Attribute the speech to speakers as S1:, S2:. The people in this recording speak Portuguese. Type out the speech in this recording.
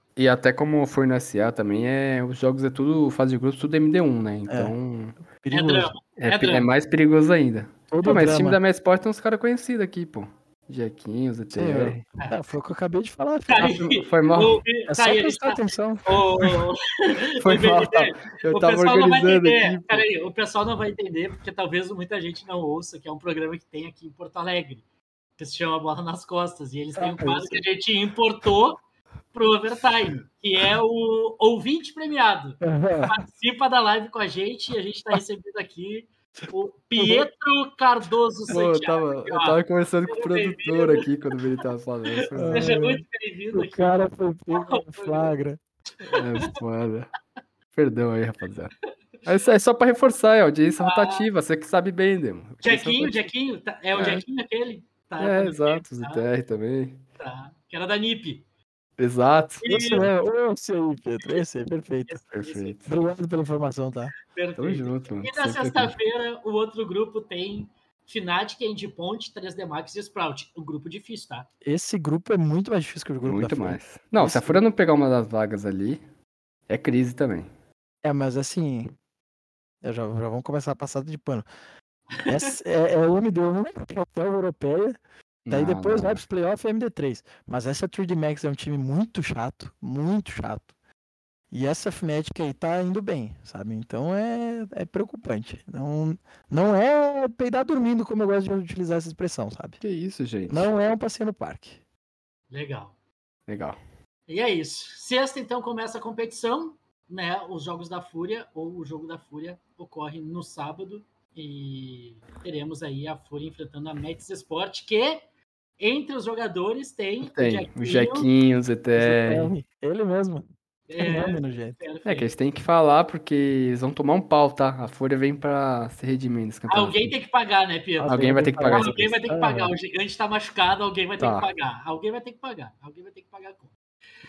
S1: E até como foi no SA também, é, os jogos é tudo, fase de grupos, tudo MD1, né? Então,
S2: É
S3: Perigoso.
S1: é,
S2: É
S1: é mais perigoso ainda.
S3: Todo
S1: Pô, mas o time da Met Sport tem uns caras conhecidos aqui, pô. Jequinhos, ETR.
S3: É, foi o que eu acabei de falar.
S2: Tá
S1: foi- foi mal.
S2: O-
S3: É
S2: tá
S3: só
S2: aí,
S3: prestar
S2: tá-
S3: atenção.
S2: o-
S1: Foi
S2: o
S1: mal. Eu
S2: o
S1: tava
S2: pessoal não vai
S1: organizando
S2: entender.
S1: aqui.
S2: Peraí, o pessoal não vai entender, porque talvez muita gente não ouça, que é um programa que tem aqui em Porto Alegre, que se chama Bola nas Costas. E eles têm um
S3: Ah,
S2: quadro que a gente importou pro Overtime, que é o ouvinte premiado. Participa da live com a gente e a gente está recebendo aqui o Pietro Cardoso
S1: Pô, eu
S2: Santiago.
S1: tava, eu tava conversando com o produtor aqui quando ele tava falando.
S2: Seja
S3: Ah,
S2: muito bem-vindo
S3: O cara foi pego no flagra.
S1: É foda. Perdão aí, rapaziada. É só- é pra reforçar, é audiência rotativa. Você que sabe bem, Demo. Audiência
S2: Jequinho. Jequinho, tá- é o
S1: É.
S2: Jequinho aquele? Tá,
S1: É,
S2: tá,
S1: exato. Os
S2: tá,
S1: também.
S2: tá. Que era da NIP.
S1: Exato.
S3: Esse é, esse aí, Pedro. Esse aí, perfeito.
S1: Perfeito.
S3: Obrigado pela informação, tá?
S2: Perfeito.
S1: Tamo junto, mano.
S2: E na sexta-feira, o outro grupo tem Fnatic, End Ponte, 3D Max e Sprout. Um grupo difícil, tá?
S3: Esse grupo é muito mais difícil que o grupo da
S1: Muito mais. Não, se a
S3: Esse-
S1: Fúria não pegar uma das vagas ali, é crise também.
S3: É, mas assim. Já, já vamos começar a passada de pano. Essa é, é o MD1 que é a prova europeia. Daí
S1: Não,
S3: depois
S1: não.
S3: vai pros playoffs e MD3. Mas essa 3D Max é um time muito chato. Muito chato. E essa Fnatic aí tá indo bem, sabe? Então é, é preocupante. Não, não é peidar dormindo, como eu gosto de utilizar essa expressão, sabe?
S1: Que isso, gente.
S3: Não é um passeio no parque.
S2: Legal.
S1: Legal.
S2: E é isso. Sexta, então, começa a competição, né? Os Jogos da Fúria, ou o Jogo da Fúria, ocorre no sábado. E teremos aí a Fúria enfrentando a Mets Sport, que entre os jogadores tem,
S1: Tem
S2: o
S1: o Jequinho, os ETR.
S3: Ele mesmo.
S2: É.
S1: É que eles têm que falar porque eles vão tomar um pau, tá? A Fúria vem pra se redimir nesse campeonato.
S2: Alguém tem que pagar, né, Pedro?
S1: Alguém vai ter que pagar
S2: Alguém vai ter que pagar. O gigante tá machucado, alguém vai ter
S1: Tá.
S2: que pagar. Alguém vai ter que pagar. Alguém vai ter que pagar a conta.